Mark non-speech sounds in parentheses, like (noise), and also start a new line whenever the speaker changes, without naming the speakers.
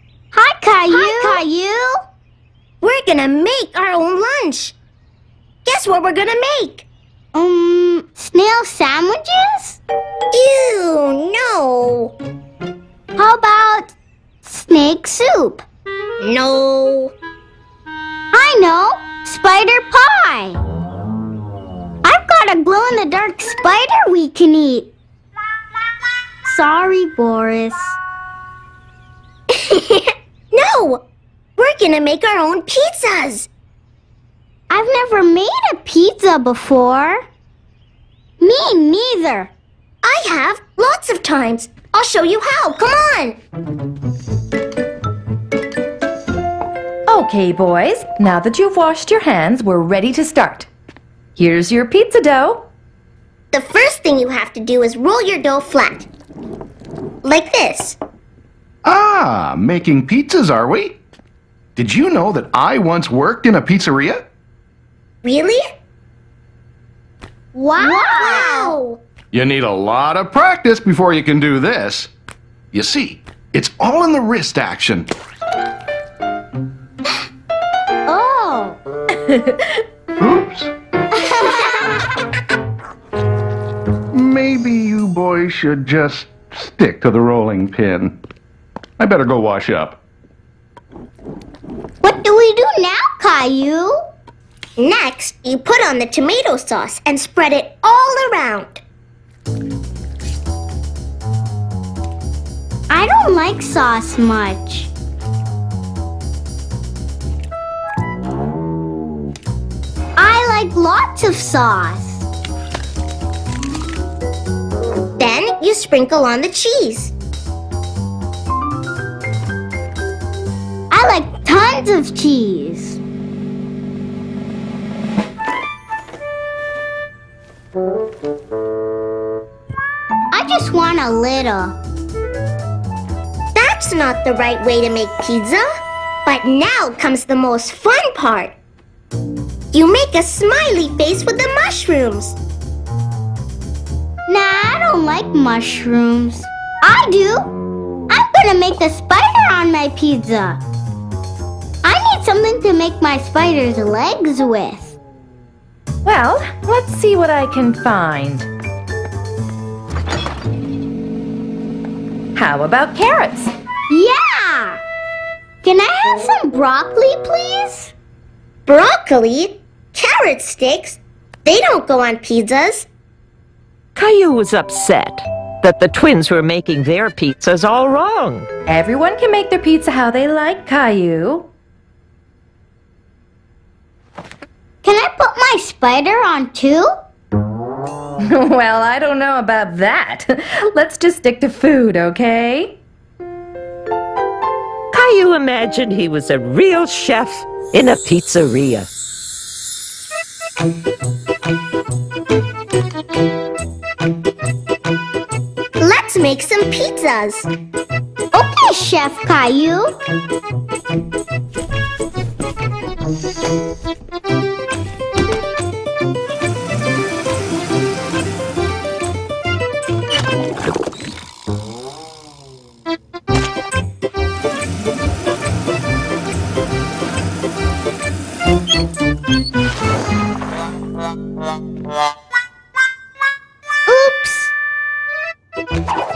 Hi, Caillou. Hi, Caillou. We're gonna make our own lunch. Guess what we're gonna make?
Um, snail sandwiches?
Ew, no.
How about snake soup?
No.
I know, spider pie. I've got a glow in the dark spider we can eat. Sorry, Boris. (laughs)
no! We're gonna make our own pizzas!
I've never made a pizza before. Me neither.
I have, lots of times. I'll show you how. Come on!
Okay, boys, now that you've washed your hands, we're ready to start. Here's your pizza dough.
The first thing you have to do is roll your dough flat. Like this.
Ah, making pizzas, are we? Did you know that I once worked in a pizzeria?
Really?
Wow.
Wow!
You need a lot of practice before you can do this. You see, it's all in the wrist action. Oops. Maybe you boys should just stick to the rolling pin. I better go wash up.
What do we do now, Caillou?
Next, you put on the tomato sauce and spread it all around.
I don't like sauce much. Like lots of sauce.
Then you sprinkle on the cheese.
I like tons of cheese. I just want a little.
That's not the right way to make pizza. But now comes the most fun part. You make a smiley face with the mushrooms.
Nah, I don't like mushrooms. I do. I'm gonna make the spider on my pizza. I need something to make my spider's legs with.
Well, let's see what I can find. How about carrots?
Yeah! Can I have some broccoli, please?
Broccoli, carrot sticks, they don't go on pizzas.
Caillou was upset that the twins were making their pizzas all wrong.
Everyone can make their pizza how they like, Caillou.
Can I put my spider on too? (laughs)
well, I don't know about that. (laughs) Let's just stick to food, okay?
Caillou imagined he was a real chef in a pizzeria.
Let's make some pizzas.
Okay, Chef Caillou.